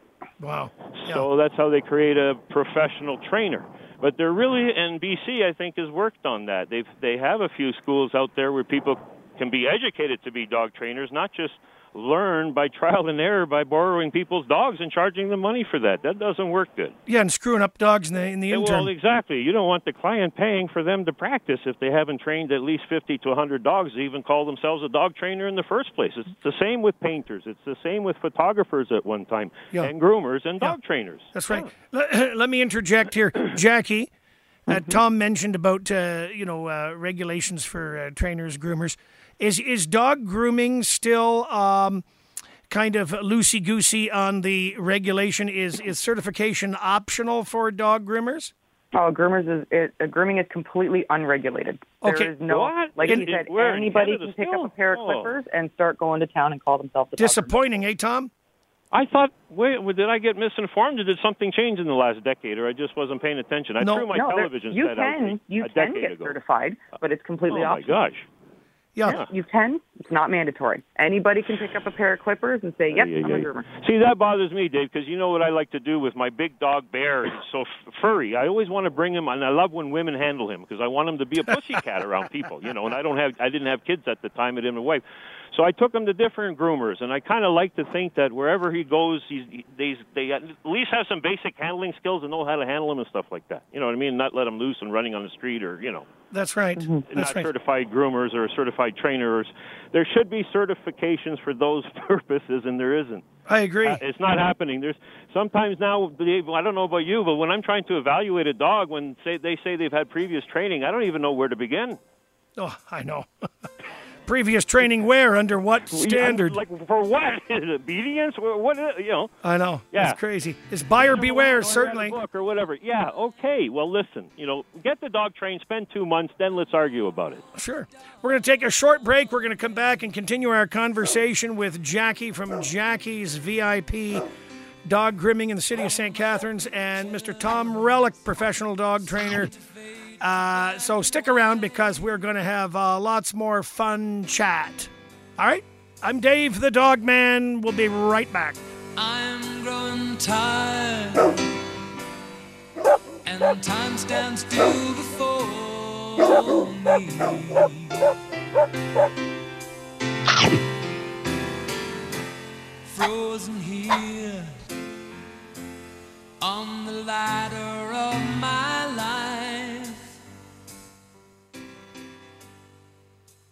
wow. Yeah. So that's how they create a professional trainer. But they're really, and BC, I think, has worked on that. They've they have a few schools out there where people can be educated to be dog trainers, not just learn by trial and error by borrowing people's dogs and charging them money for that. That doesn't work good. Yeah, and screwing up dogs in the in the Yeah, interim. Well, exactly. You don't want the client paying for them to practice if they haven't trained at least 50 to 100 dogs to even call themselves a dog trainer in the first place. It's the same with painters. It's the same with photographers at one time Yeah. and groomers and dog trainers. That's right. Let, let me interject here, Jackie. Uh, Tom mentioned about uh, you know uh, regulations for uh, trainers, groomers. Is is dog grooming still um, kind of loosey goosey on the regulation? Is is certification optional for dog groomers? Oh, groomers is it, uh, grooming is completely unregulated. There Okay. is no, What? like In- you said, in- anybody can pick still? up a pair of Oh. clippers and start going to town and call themselves a dog groomer. Disappointing, eh, Tom? I thought, wait, did I get misinformed, or did something change in the last decade, or I just wasn't paying attention? I No. threw my no, there- television you set out can a you can decade get ago. certified, but it's completely oh my gosh! Yeah. You can. It's not mandatory. Anybody can pick up a pair of clippers and say, "Yep, I'm a groomer." See, that bothers me, Dave, because you know what I like to do with my big dog Bear. He's so f- furry. I always want to bring him, and I love when women handle him because I want him to be a pussycat around people, you know. And I don't have, I didn't have kids at the time. I didn't have a wife, so I took him to different groomers, and I kind of like to think that wherever he goes, he's he, they they at least have some basic handling skills and know how to handle him and stuff like that. You know what I mean? Not let him loose and running on the street or you know That's right. Mm-hmm. That's not right. certified groomers or certified trainers. There should be certifications for those purposes, and there isn't. I agree. Uh, it's not happening. There's sometimes now. I don't know about you, but when I'm trying to evaluate a dog, when say they say they've had previous training, I don't even know where to begin. Oh, I know. Previous training where? Under what standard? Like for what? Obedience? What? you know? I know. Yeah. It's crazy. It's buyer beware, certainly. Book or whatever. Yeah. Okay. Well, listen. You know, get the dog trained. Spend two months. Then let's argue about it. Sure. We're going to take a short break. We're going to come back and continue our conversation with Jackie from Jackie's VIP Dog Grooming in the city of St. Catharines and Mr. Tom Relic, professional dog trainer. Uh, so stick around because we're going to have uh, lots more fun chat. All right. I'm Dave the Dog Man. We'll be right back. I'm growing tired, and time stands still before me. Frozen here on the ladder of my life.